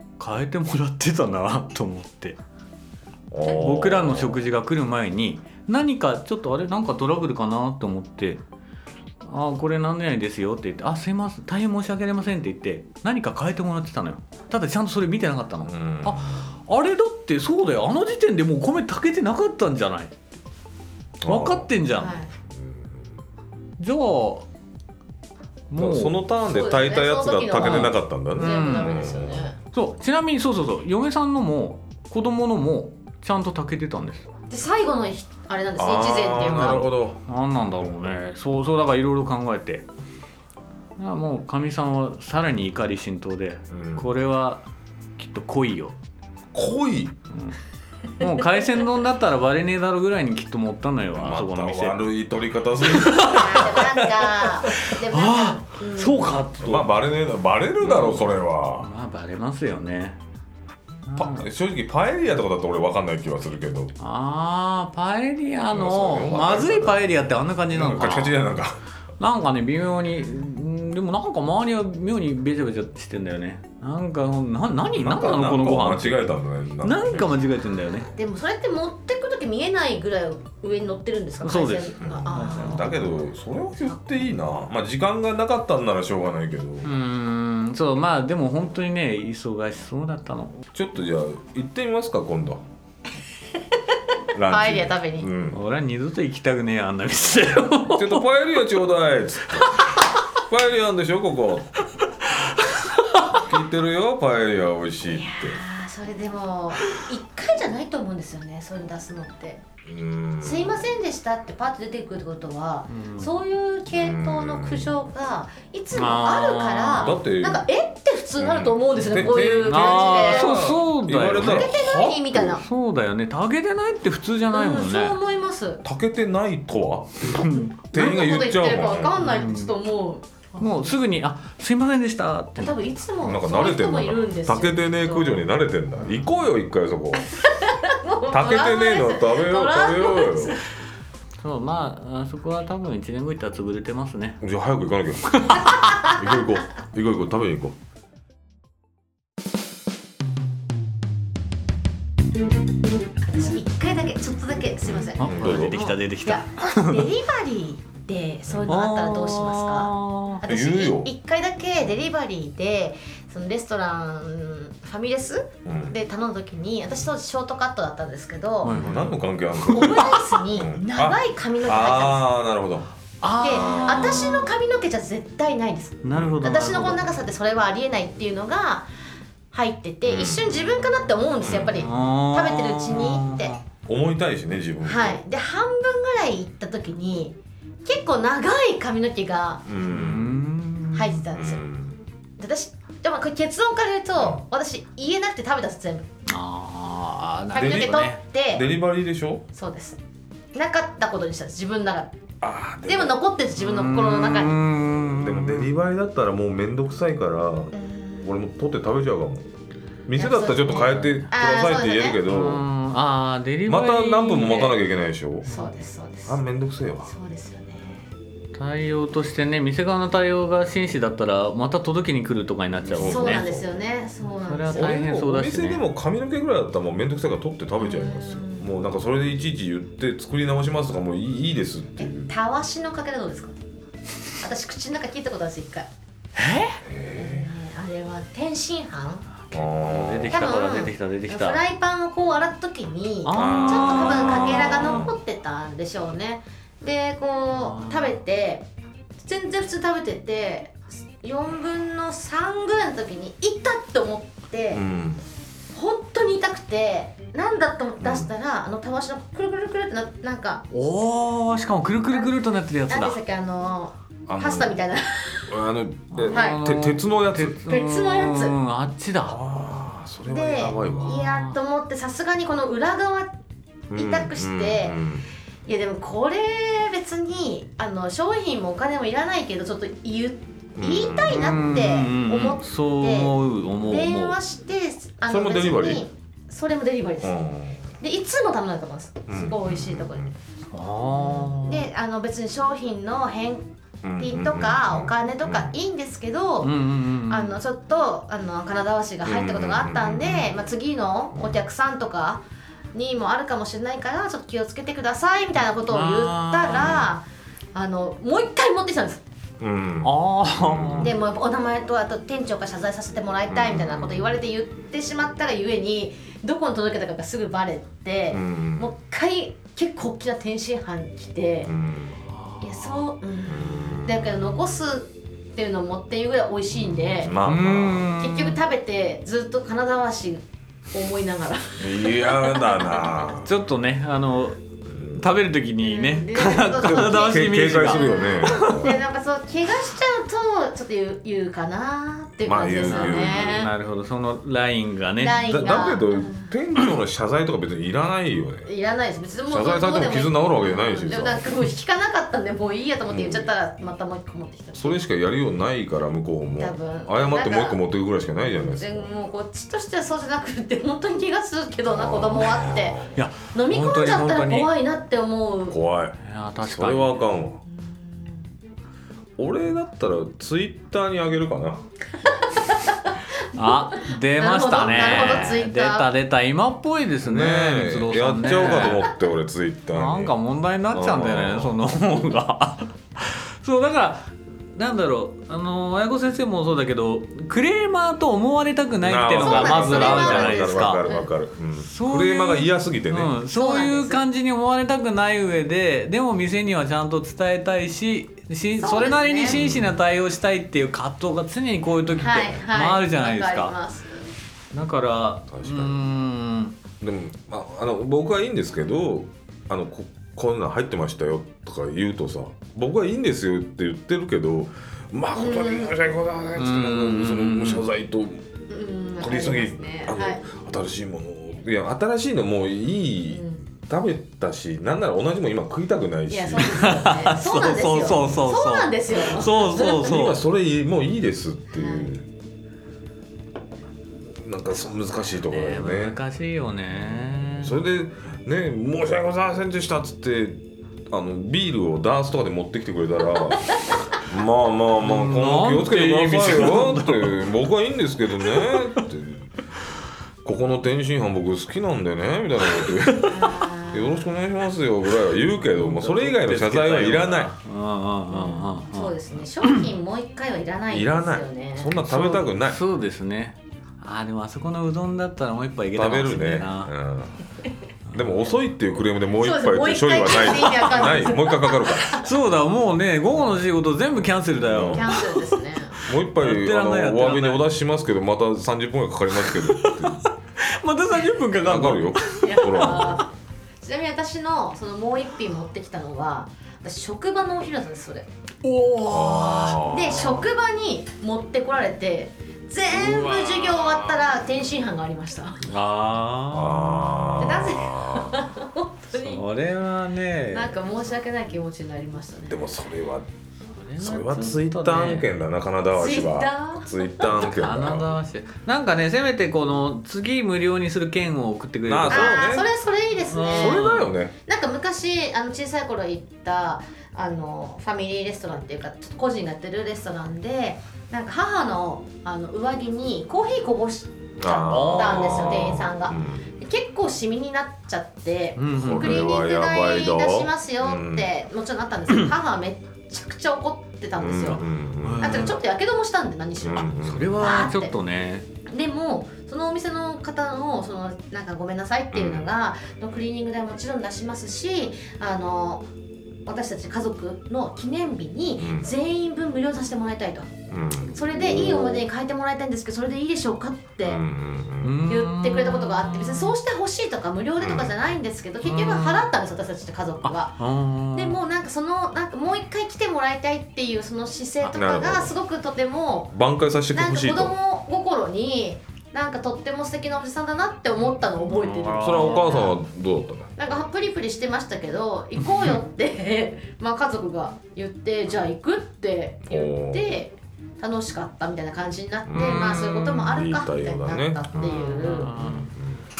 変えてもらってたなと思ってあー僕らの食事が来る前に何かちょっとあれなんかトラブルかなと思って「あーこれ何々ですよ」って言って「あすいません大変申し訳ありません」って言って何か変えてもらってたのよただちゃんとそれ見てなかったの、うんあれだってそうだよあの時点でもう米炊けてなかったんじゃない分かってんじゃん、はいじゃあもうそのターンで炊いたやつが炊けてなかったんだね全部ダメですよねそうちなみにそうそうそう嫁さんのも子供のもちゃんと炊けてたんですで最後のひあれなんですねあ一膳っていうーなるかほど何なんだろうねそうそうだからいろいろ考えてだからもうかみさんはさらに怒り心頭で、うんこれはきっと濃いよ濃いもう海鮮丼だったらバレねえだろぐらいにきっと持った のよあまそこたの店、悪い取り方 するあーでもなんかでああ、もなんかそうかってまあバレねえだバレるだろそれはまあバレますよねパ正直パエリアとかだと俺分かんない気はするけどあーパエリアそうのねまずいパエリアってあんな感じななんのかかカチカチなじゃなんかなんかね微妙にうんでもなんか周りは妙にベチャベチャしてんだよねなんかな何何なのこのごなん飯か間違えたんだねなんか間違えてんだよねでもそれって持ってく時って見えないぐらい上に乗ってるんですかそうです海鮮があーだけどそれを言っていいなまあ時間がなかったんならしょうがないけど、うーんそうまあでも本当にね忙しそうだったのちょっとじゃあ行ってみますか今 度ランチパエリア食べにうん、俺は二度と行きたくねえあんな店ちょっとパエリアちょうだいっつ ってパエリアなんでしょここ聞いてるよパエリア美味しいっあーそれでも一回じゃないと思うんですよねそういうの出すのっててうん「すいませんでした」ってパッと出てくるってことは、うんそういう系統の苦情がいつもあるからあーだってなんか「えっ?」て普通なると思うんですよね、うんこういう感あーじでそうそうだよ言われたら「炊けて何?」はみたい な、そうだよね炊けてないって普通じゃないもうんんねそう思います炊けてないとは店員が言っちゃ何のこと言ってるか分かうんないってちょっと思う、もうすぐに「あすいませんでした」って多分いつももんなんかそ慣ういれうてん人もだいるんですよ炊けてねえ駆除に慣れてんだ行こうよ一回そこ炊けてねえの食べよドうラ食べようよそうまああそこは多分1年後行ったら潰れてますねじゃあ早く行かなきゃ行こう行こう行こう行こう食べに行こ私一回だけちょっとだけすいませんあうんどうぞ出てきた出てきいやたデリバリーでそういうのあったらどうしますかあー私言うよ一回だけデリバリーでそのレストランファミレスう、うんで頼む時に私当時ショートカットだったんですけど、はい何の関係あ るのオムライスに長い髪の毛が入ってああなるほどたんですで私ーの髪の毛じゃ絶対ないですなるほどなるほど私のこの長さでそれはありえないっていうのが入ってて、うん一瞬自分かなって思うんですよやっぱり、あー食べてるうちにって思いたいしね自分はいで半分ぐらい行った時に結構長い髪の毛がううーんん入ってたうんですよ、んで私でもこれ結論から言うと、うん私言えなくて食べたんです全部あーな髪るのほ毛ど取っねて、デリバリーでしょそうですなかったことにしたんです自分ならああでも残ってる自分の心の中にうーうんでもデリバリーだったらもう面倒くさいから俺も取って食べちゃうかも店だったらちょっと変えてくださいって言えるけうーどんあーデリバまリたー何分も待たなきゃいけないでしょそうですそうですあ面倒くせえわそうですよね対応としてね店側の対応が紳士だったらまた届きに来るとかになっちゃうもんねそうなんですよねそうなんですそれはよ大変そうだしね俺もお店でも髪の毛ぐらいだったらもう面倒くさいから取って食べちゃいますようんもうなんかそれでいちいち言って作り直しますとかもういいいいですってえいうたわしのかけらどうですか私口の中聞いたことあるんです一回えあれは天津飯あー出てきたか多ら分出てきた出てきフたライパンをこう洗った時にちょっとあー多分かけらが残ってたんでしょうねでこう食べて全然普通に食べてて4分の3ぐらいの時に痛っと思って、うん本当に痛くてなんだと思って出したら、あのたわしのくるくるくるってななんかおーしかもくるくるくるっとなってるやつ何だでしたっけあのあのパスタみたいなあの、えはてい鉄のやつ。別のやつうんあっちだああ、それはでやばいわ。いやと思ってさすがにこの裏側い痛くしてうんうんやでもこれ別にあの商品もお金もいらないけどちょっと言ううん言いたいなって思っそう思う思う電思う話してあそれもデリバリー別にそれもデリバリーです、うでいつも頼んだと思いますんすごい美味しいところで、あーであの別に商品の返うん品とかお金とかいいんですけど、うんうんうんあのちょっとあの金沢市が入ったことがあったんで、うんうんうんまあ、次のお客さんとかにもあるかもしれないからちょっと気をつけてくださいみたいなことを言ったらあのもう一回持ってきたんですうん。あーでもうお名前とあと店長が謝罪させてもらいたいみたいなこと言われて言ってしまったがゆえにどこに届けたかがすぐバレてう、んもう一回結構大きな天津飯来てう、んいやそう、うん、だけど残すっていうのもっていうぐらい美味しいんで。まあうまん結局食べてずっと金沢市を思いながらあ。嫌だ な。ちょっとねあの食べる時にねうん体楽しけいイメー警ジ戒するがよね。でなんかそう怪我しちゃうとちょっと言う言うかなっていう感じですよね、なるほどそのラインがねライだンだがけど店長の謝罪とか別にいらないよね。いらないです別に謝罪されても傷治るわけじゃないしでもなんかもう引かなかったんでもういいやと思って言っちゃったらまたもう一個持ってきたそれしかやるようないから向こうも多謝分ってもう一個持っていくぐらいしかないじゃないですでか。もうこっちとしてはそうじゃなくて本当に怪我するけどな子供はっていや飲み込んじゃった本当らに本怖いなって思う怖い。当にいや確そかれにはあかんわ俺だったらツイッターにあげるかなあ出ましたねなるほどなるほどツイッタ出ーた出た今っぽいですねね光郎えやさっんねちゃおうかと思って俺ツイッターになんか問題になっちゃうんだようんねその方が そうだからなんだろうあの親子先生もそうだけどクレーマーと思われたくないっていうのがまずあるじゃないですわかかるわかるわかる、うんそうクいうレーマーが嫌すぎてね、うん、そういう感じに思われたくない上ででも店にはちゃんと伝えたいししそうそれなりにです真ね摯な対応したいっていう葛藤が常にこういう時って回るじゃないですか,、わりますだから確かにうーんでも、まあ、あの僕はいいんですけどあのここんなん入ってましたよとか言うとさ僕はいいんですよって言ってるけど誠に申し訳ございませんっつってなんうんかその無謝罪とうん取り急ぎ、わかますねあの、はい新しいものをいや新しいのもういい、うん食べたしなんなら同じもん今食いたくないいしやそうですよねそうなんですよそうそうそうそうそうそうそうそなんですよ今うそれもういいですっていう、なんかそう難しいところだよね。ね難しいよねそれでね「申し訳ございませんでした」っつってあのビールをダンスとかで持ってきてくれたらまあまあまあ今後気をつけてくださいよって僕はいいんですけどねってここの天津飯僕好きなんでねみたいなこと言あうーよろしくお願いしますよぐらいは言うけど、まあ、それ以外の謝罪はいらなうんうんうんうんうんそうですね商品もう一回はいらないいんいですよらねないそんな食べたくないそうそうですねあーでもあそこのうどんだったらもう一杯いけた食かべもるしれないねな、、 うん、でも遅いっていうクレームでもう一杯ってそうです処理はもう一回かかるないないもう一回かかるからそうだもうね午後の仕事全部キャンセルだよキャンセルですねもう一杯やってらあんのないやっておらんな詫いびにお出ししますけどまた30分ぐらいかかりますけど っていうまた30分かかかるかのるよいやほらちなみに私のそのもう一品持ってきたのは私職場のお昼だったんですそれおおで職場に持ってこられて全部授業終わったら天津飯がありましたああーなぜ本当あにそれはねなんか申し訳ない気持ちになりましたねでもそれはそれははツイッター案件だな金沢氏はツイッター案件だ花な田市なんかねせめてこの次無料にする券を送ってくれるあとそうねああーそれそれいいですうそんれだねよねなんか昔あの小さい頃行ったあのファミリーレストランっていうかちょっと個人がやってるレストランでなんか母のあの上着にコーヒーこぼしったんですよあー店員さんがう結構シミになっちゃって、うんうんクリーニング代出しますよってもちろんあったんですけど母はめっちゃくちゃ怒ってたんですよう、んうんうんだってちょっとやけどもしたんで何しろ、うんそれはちょっとねでもそのお店の方のそのなんかごめんなさいっていうのが、クリーニング代もちろん出しますしあの私たち家族の記念日にうん全員分無料させてもらいたいと、うんそれでいい思い出に変えてもらいたいんですけどそれでいいでしょうかってうんうんうん言ってくれたことがあって別にそうししてほしいとか無料でとかじゃないんですけど結局うん払ったんです私たちの家族が。でもうなんかそのなんかもう一回来てもらいたいっていうその姿勢とあなかるほがどすごくとても挽回させてなんほかし子いとそれ供心になんかとっても素敵なおじさんだなって思ったのを覚えてるあーはお母さんはどうだったのなんかプリプリしてましたけど行こうよって まあ家族が言ってじゃあ行くって言って楽しかったみたいな感じになってうんまあそういうこともあるかみたいいい対に応なだねったっていううん